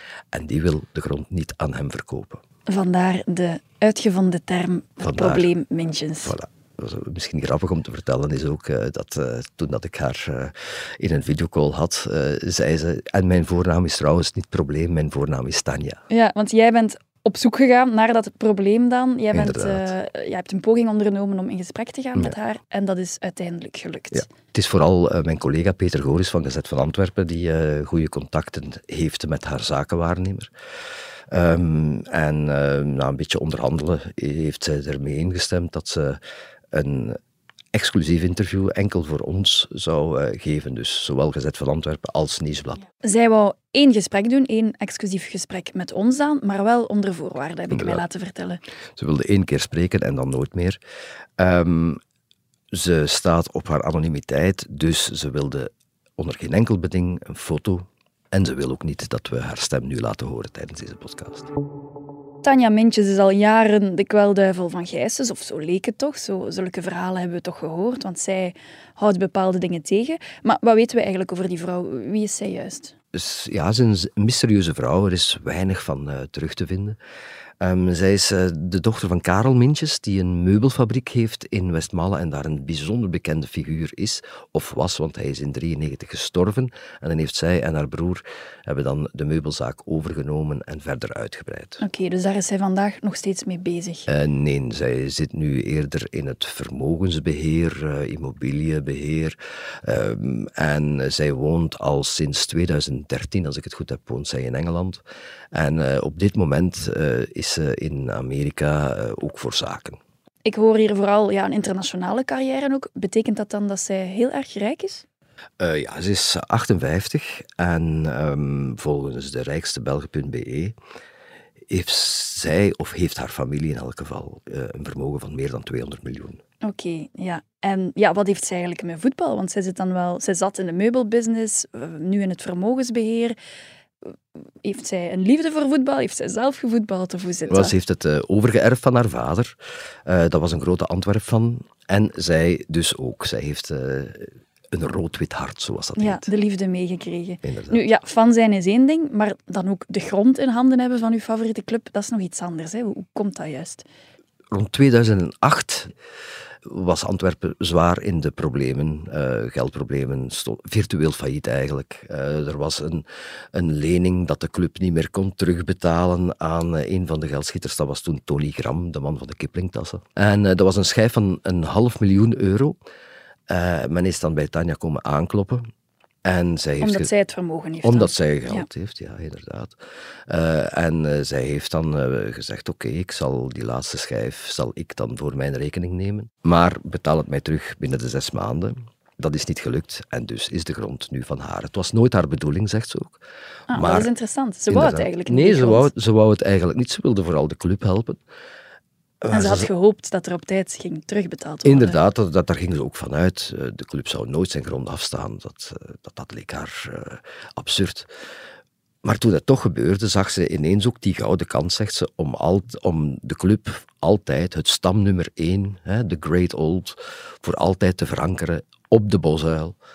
en die wil de grond niet aan hem verkopen. Vandaar de uitgevonden term probleem Mintjes. Voilà. Misschien grappig om te vertellen, is ook uh, dat uh, toen dat ik haar uh, in een videocall had, zei ze, en mijn voornaam is trouwens niet probleem, mijn voornaam is Tanja. Ja, want jij bent op zoek gegaan naar dat probleem dan. Jij, bent, jij hebt een poging ondernomen om in gesprek te gaan ja. met haar en dat is uiteindelijk gelukt. Ja. Het is vooral mijn collega Peter Goris van Gezet van Antwerpen die goede contacten heeft met haar zakenwaarnemer. Um, en na een beetje onderhandelen heeft zij ermee ingestemd dat ze een exclusief interview enkel voor ons zou uh, geven. Dus zowel Gezet van Antwerpen als Nieuwsblad. Zij wou één gesprek doen, één exclusief gesprek met ons dan, maar wel onder voorwaarden, heb ik mij laten vertellen. Ze wilde één keer spreken en dan nooit meer. Um, ze staat op haar anonimiteit, dus ze wilde onder geen enkel beding een foto. En ze wil ook niet dat we haar stem nu laten horen tijdens deze podcast. Tanja Mintjes is al jaren de kwelduivel van Gijsens, of zo leek het toch. Zo, zulke verhalen hebben we toch gehoord, want zij houdt bepaalde dingen tegen. Maar wat weten we eigenlijk over die vrouw? Wie is zij juist? Ja, ze is een mysterieuze vrouw. Er is weinig van uh, terug te vinden. Um, zij is uh, de dochter van Karel Mintjes, die een meubelfabriek heeft in Westmalle en daar een bijzonder bekende figuur is, of was, want hij is in 1993 gestorven. En dan heeft zij en haar broer hebben dan de meubelzaak overgenomen en verder uitgebreid. Oké, okay, dus daar is zij vandaag nog steeds mee bezig? Uh, nee, zij zit nu eerder in het vermogensbeheer, uh, immobiliebeheer. Um, en zij woont al sinds 2013, als ik het goed heb, woont zij in Engeland. En op dit moment is ze in Amerika uh, ook voor zaken. Ik hoor hier vooral ja, een internationale carrière ook. Betekent dat dan dat zij heel erg rijk is? Uh, ja, ze is 58 en um, volgens de rijkste Belgen.be heeft zij, of heeft haar familie in elk geval, uh, een vermogen van meer dan 200 miljoen. Oké, okay, ja. En ja, wat heeft zij eigenlijk met voetbal? Want zij, zit dan wel, zij zat in de meubelbusiness, nu in het vermogensbeheer heeft zij een liefde voor voetbal? Heeft zij zelf gevoetbald? Of hoe zit dat? Ze heeft het uh, overgeërfd van haar vader. Uh, dat was een grote Antwerp van. En zij dus ook. Zij heeft uh, een rood-wit hart, zoals dat ja, heet. de liefde meegekregen. Inderdaad. Nu, ja, fan zijn is één ding, maar dan ook de grond in handen hebben van uw favoriete club, dat is nog iets anders. Hè? Hoe, hoe komt dat juist? Rond 2008 was Antwerpen zwaar in de problemen, uh, geldproblemen, virtueel failliet eigenlijk. Uh, er was een, een lening dat de club niet meer kon terugbetalen aan uh, een van de geldschieters. Dat was toen Tony Gram, de man van de Kiplingtassen. En dat was een schijf van een half miljoen euro. men is dan bij Tanja komen aankloppen. En zij heeft Omdat zij het vermogen heeft. Omdat dan. zij geld heeft, ja, inderdaad. Eh, en eh, zij heeft dan eh, gezegd, oké, ik zal die laatste schijf zal ik dan voor mijn rekening nemen. Maar betaal het mij terug binnen de zes maanden. Dat is niet gelukt en dus is de grond nu van haar. Het was nooit haar bedoeling, zegt ze ook. Ah, maar dat is interessant. Ze wou het eigenlijk niet. Nee, ze wou, ze wou het eigenlijk niet. Ze wilde vooral de club helpen. En ze had gehoopt dat er op tijd ging terugbetaald worden. Inderdaad, dat, dat, daar ging ze ook van uit. Eh, De club zou nooit zijn grond afstaan. Dat, eh, dat, dat leek haar eh, absurd. Maar toen dat toch gebeurde, zag ze ineens ook die gouden kans, zegt ze, om, al, om de club altijd, het stamnummer één, hè, de Great Old, voor altijd te verankeren op de bosuil.